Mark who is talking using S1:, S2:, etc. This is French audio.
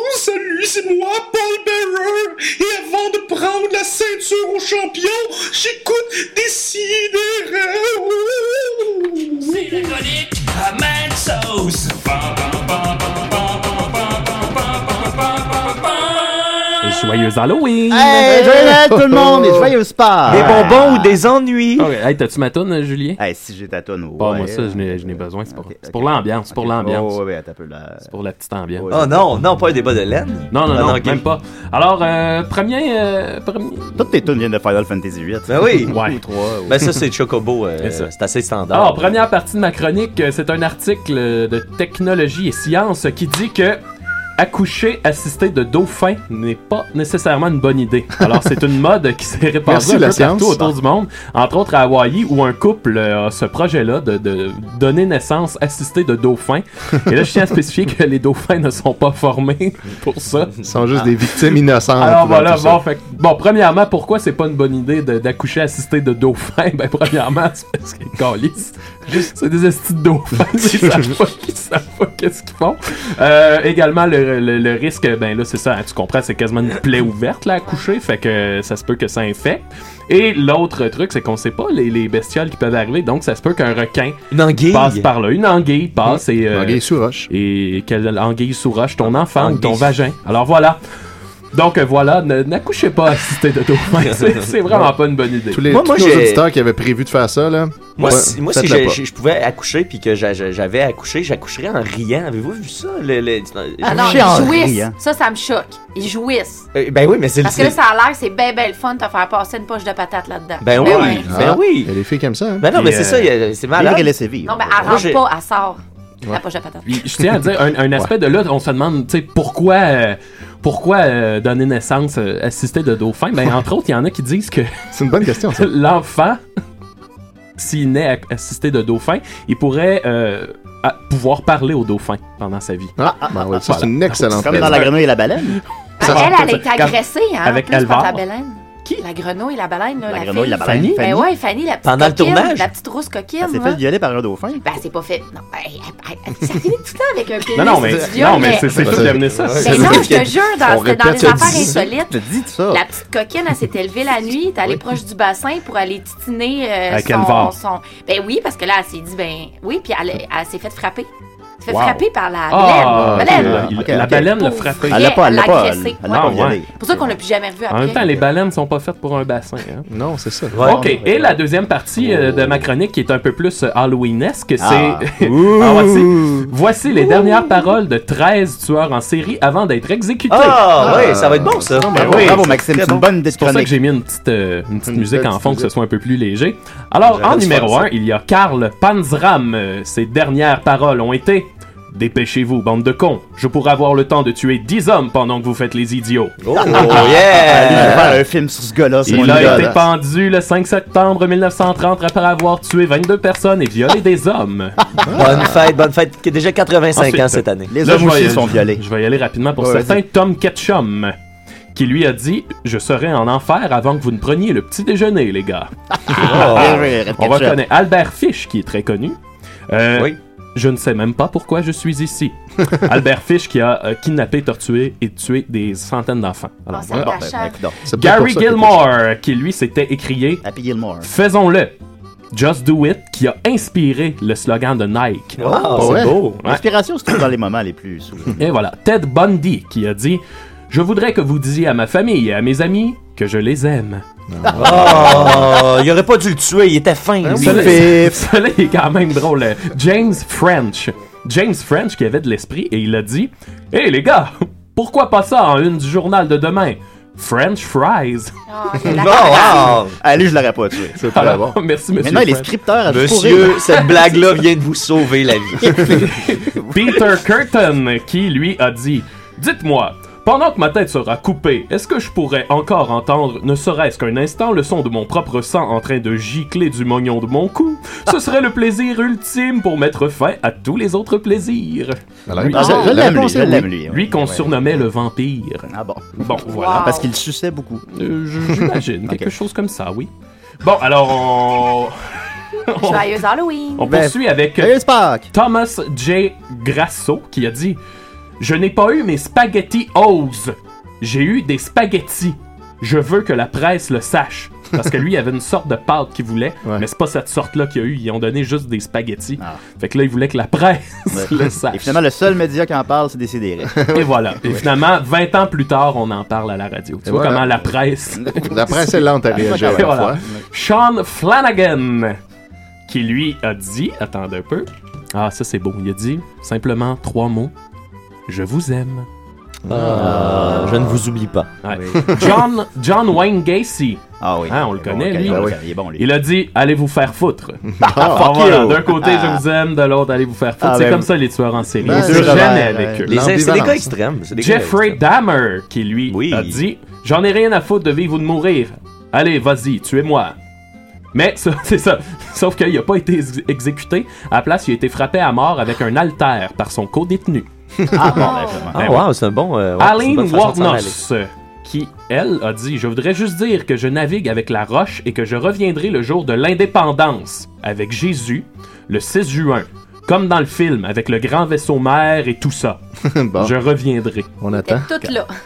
S1: Salut, c'est moi, Paul Bearer, et avant de prendre la ceinture au champion, j'écoute des
S2: C'est la chronique à Mad Sauce.
S3: Joyeux Halloween!
S4: Hey, joyeux Noël, tout le monde, et joyeux Pâques! Des bonbons
S3: ou des ennuis! hey, t'as-tu ma toune, Julien?
S4: Hey, si j'ai ta toune, ouais.
S3: Pas moi, ça, je n'ai je n'ai besoin. C'est pour, c'est pour l'ambiance, c'est pour
S4: Ok.
S3: l'ambiance.
S4: Oh, ouais, attends un peu, là.
S3: C'est pour la petite ambiance.
S4: Oh
S5: Ah, non, non, pas un débat de laine.
S3: Non, non,
S5: Ah,
S3: non,
S5: non, ok.
S3: même pas. Alors, euh, premier, euh, premier...
S4: Toutes tes tunes viennent de Final Fantasy VIII.
S5: Ben oui.
S3: Ouais.
S4: Ou trois, ou-
S5: Ben ça, c'est Chocobo. euh, c'est assez standard.
S3: Alors, Ah, première partie de ma chronique, euh, c'est un article euh, de technologie et science qui dit que accoucher assisté de dauphin n'est pas nécessairement une bonne idée. Alors, c'est une mode qui s'est
S6: Merci,
S3: répandue un
S6: la
S3: peu partout
S6: science.
S3: autour du monde, entre autres à Hawaï, où un couple euh, a ce projet-là de, de donner naissance assistée de dauphins. Et là, je tiens à spécifier que les dauphins ne sont pas formés pour ça. Ah.
S6: Ils sont juste des victimes innocentes.
S3: Alors
S6: dans
S3: voilà,
S6: tout ça.
S3: bon, fait, que- bon, premièrement, pourquoi c'est pas une bonne idée de- d'accoucher assisté de dauphins? Ben, premièrement, c'est parce qu'ils calissent. C'est des estis de dauphins, ils savent pas, ils savent pas qu'est-ce qu'ils font. Euh, également, le, le- le risque, ben là, c'est ça, hein, tu comprends, c'est quasiment une plaie ouverte, là, à coucher, fait que ça se peut que ça infecte. Et l'autre truc, c'est qu'on sait pas les, les bestioles qui peuvent arriver, donc ça se peut qu'un requin passe par là. Une anguille passe et. euh,
S6: Une anguille
S3: sous roche. Et quelle anguille sous roche? Ton enfant ou ton vagin. Alors voilà. Donc euh, voilà, ne- n'accouchez pas assisté de dauphin. C'est- C'est vraiment pas une bonne idée.
S6: Tous les, tous nos auditeurs qui avaient prévu de faire ça, là.
S5: Moi,
S6: ouais,
S5: si, moi, si
S6: faites-le
S5: je,
S6: pas.
S5: je- je pouvais accoucher puis que j'a- j'a- j'avais accouché, j'accoucherais en riant. Avez-vous vu ça? Le, le-
S7: Ah non,
S5: Accoucher en
S7: ils jouissent.
S4: hein.
S5: riant.
S7: Ça, ça me choque. Ils jouissent.
S5: Euh, ben oui, mais c'est le.
S7: Parce que là, ça a l'air, c'est bien, bien le fun de te faire passer une poche de patate là-dedans.
S5: Ben oui,
S7: ouais.
S5: ben oui.
S6: Ah, Il y a des filles comme ça. hein.
S5: Ben non,
S3: Puis,
S5: mais c'est ça,
S3: euh,
S5: il y a- c'est malade.
S3: vivre et laisser vivre.
S7: Non, mais
S3: Moi,
S7: elle rentre
S3: j'ai-
S7: pas, elle sort. La
S3: Ouais.
S7: poche de patate.
S3: Puis, je tiens à dire un, un aspect de là, on se demande, tu sais, pourquoi, euh, pourquoi euh, donner naissance euh, assistée de dauphin Ben entre autres, il y en a qui disent que
S6: c'est une bonne question.
S3: L'enfant, s'il naît ac- assisté de dauphin, il pourrait euh, à- pouvoir parler au dauphin pendant sa vie.
S6: Ah,
S7: Ben
S4: ah,
S6: ouais, ça, c'est une excellente
S4: Comme dans la grenouille et la baleine.
S7: Ah, elle, elle a été agressée, hein,
S3: avec
S7: en plus, par
S3: Alvar.
S7: la baleine. Qui? La grenouille, la baleine, là, la,
S4: grenouille,
S7: fille.
S4: la baleine. Fanny?
S7: Ben ouais, Fanny, la petite
S4: Pendant le
S7: coquine,
S4: tournage?
S7: La petite rousse coquine.
S4: Elle s'est
S7: ouais.
S4: fait violer par un dauphin.
S7: Ben, c'est pas fait. Non, ben, elle- elle- elle- ça finit tout le temps avec un pénis.
S4: Non, non, mais-
S7: du viol,
S4: non, mais c'est- c'est
S7: Ben,
S4: tout devenu ça.
S7: Ben
S4: C'est-
S7: non, je
S4: c'est-
S7: te jure, dans,
S4: on
S7: c'était dans
S4: répète,
S7: les
S4: tu
S7: affaires
S4: dis-
S7: insolites,
S4: tu dis ça.
S7: la petite coquine, elle s'est élevée la nuit, elle est allée proche du bassin pour aller titiner euh,
S4: Avec
S7: son,
S4: Alvar.
S7: son- Ben oui, parce que là, elle s'est dit, ben oui, puis elle, elle s'est fait frapper. Elle s'est fait
S3: Wow.
S7: frapper par la
S3: Ah,
S7: baleine. baleine.
S3: ok, il- La baleine l'a frappé.
S7: Elle l'a pas- elle l'a pas- elle- elle l'a pas
S3: Ah, ouais.
S7: violée. C'est pour ça qu'on l'a plus jamais revu
S3: En
S7: après.
S3: même temps, les baleines sont pas faites pour un bassin. hein.
S6: Non, c'est ça.
S3: Ok, et la deuxième partie euh, de ma chronique qui est un peu plus euh, Halloweenesque, c'est.
S6: Ah.
S3: Ah, voici, voici les dernières paroles de 13 tueurs en série avant d'être exécutés.
S5: Ah, ouais, ça va être bon, ça.
S3: Ben
S5: Bravo,
S3: oui,
S5: bravo,
S3: c'est
S5: Maxime,
S3: très
S5: c'est une
S3: bon.
S5: bonne
S3: C'est pour ça que
S5: chronique.
S3: j'ai mis une petite, euh, une petite musique
S5: belle
S3: en
S5: petite
S3: fond, que ce soit un peu plus léger. Alors,
S5: J'aurais
S3: en
S5: dû
S3: numéro
S5: faire ça.
S3: 1, il y a Karl Panzram. Euh, Ses dernières paroles ont été Dépêchez-vous, bande de cons. Je pourrais avoir le temps de tuer 10 hommes pendant que vous faites les idiots.
S5: Oh,
S4: Ah, Allez, on va faire un film sur ce gars-là. c'est
S3: Il
S4: mon
S3: a
S4: idole.
S3: été pendu le 5 septembre 1930 après avoir tué 22 personnes et violé des hommes.
S5: Bonne fête, bonne fête, qui est déjà 85 ans cette année.
S3: Là, je vais y- Je vais y aller rapidement pour
S5: Ouais,
S3: certains. Tom Ketchum, qui lui a dit Je serai en enfer avant que vous ne preniez le petit déjeuner, les gars.
S4: Bien joué,
S3: On
S4: Ketchum.
S3: reconnaît Albert Fish, qui est très connu. Euh, Je ne sais même pas pourquoi je suis ici. Albert Fish qui a euh, kidnappé, torturé et tué des centaines d'enfants. Alors,
S4: Ah, ça
S3: voilà.
S4: m'achève. Ben, coudonc. C'est peut-être
S3: Gary
S4: pour ça que-
S3: Gilmore, qui lui s'était écrié Faisons-le. Just Do It, qui a inspiré le slogan de
S5: Oh,
S3: Nike.
S4: Ah,
S3: Pour-
S4: ouais.
S3: Ouais.
S4: L'inspiration se trouve dans les moments les plus souvent.
S3: Et voilà, Ted Bundy qui a dit Je voudrais que vous disiez à ma famille et à mes amis que je les aime.
S5: Oh, il aurait pas dû le tuer, il était fin.
S3: Ah,
S5: lui.
S3: Celui-là est quand même drôle. hein. James French. James French qui avait de l'esprit et il a dit Hé les gars, pourquoi pas ça en une du journal de demain French fries.
S4: Allez, je l'aurais pas tué.
S3: pas Alors, bon. merci, monsieur
S4: Maintenant, il est
S3: Fred.
S4: scripteur à juste pour rire.
S5: Monsieur, cette blague-là vient de vous sauver la vie.
S3: Peter Curtin qui lui a dit Dites-moi, pendant que ma tête sera coupée, est-ce que je pourrais encore entendre, ne serait-ce qu'un instant, le son de mon propre sang en train de gicler du mognon de mon cou
S4: Ah.
S3: Ce serait le plaisir ultime pour mettre fin à tous les autres plaisirs.
S4: Alors, je- je l'aime, lui, je l'aime, lui, ouais.
S3: Lui qu'on
S4: Ouais.
S3: surnommait le vampire.
S4: Ah bon.
S3: Bon, voilà.
S4: Parce qu'il suçait beaucoup.
S3: Euh, j- J'imagine, quelque chose comme ça, oui. Bon, alors on. on-
S7: Joyeux Halloween.
S3: on
S4: Ben,
S3: poursuit avec Thomas J. Grasso qui a dit Je n'ai pas eu mes spaghettis O's. J'ai eu des spaghettis. Je veux que la presse le sache. Parce que lui, il avait une sorte de pâte qu'il voulait, mais c'est pas cette sorte-là qu'il y a eu. Ils ont donné juste des spaghettis. Fait que là, il voulait que la presse le sache.
S4: Ah. Et finalement, le seul média qui en parle, c'est Décidéré.
S3: Et voilà. Et finalement, 20 ans plus tard, on en parle à la radio. Tu
S4: Et
S3: vois
S4: voilà.
S3: comment la presse.
S4: La presse est lente à réagir à la
S3: Et voilà.
S4: fois.
S3: Sean Flanagan, qui lui a dit. Attendez un peu. Ah, ça c'est beau. Il a dit simplement trois mots. Je vous aime.
S5: Ah, je ne vous oublie pas.
S3: Ouais.
S5: Oui.
S3: John, John Wayne Gacy.
S4: Ah oui.
S3: Hein, on le connaît,
S4: ok,
S3: lui.
S4: ben oui, il est bon, lui.
S3: Il a dit allez vous faire foutre.
S4: Ah,
S3: Ah,
S4: fuck
S3: voilà.
S4: you.
S3: D'un côté,
S4: Ah.
S3: je vous aime, de l'autre, allez vous faire foutre.
S4: Ah,
S3: c'est
S4: ben,
S3: comme ça, les tueurs en série.
S4: ben,
S3: On se
S4: c'est
S3: gêne
S4: vrai,
S3: avec
S4: ouais.
S3: eux.
S4: Les- c'est des gars L'ambivalence. extrêmes, c'est des gars
S3: Jeffrey Dahmer, qui lui a dit J'en ai rien à foutre de vivre ou de mourir. Allez, vas-y, tuez-moi. Mais ça, c'est ça. Sauf qu'il n'a pas été ex- exécuté. À la place, il a été frappé à mort avec un haltère par son co-détenu.
S4: ben,
S3: Ben
S5: Ah, Ah, wow, c'est un bon. euh, ouais, c'est une
S3: Aline
S5: bonne façon de s'en
S3: Warnos, qui, elle, a dit Je voudrais juste dire que je navigue avec la roche et que je reviendrai le jour de l'indépendance avec Jésus le 6 juin, comme dans le film, avec le grand vaisseau mère et tout ça. Je reviendrai.
S6: On
S7: T'es toute là.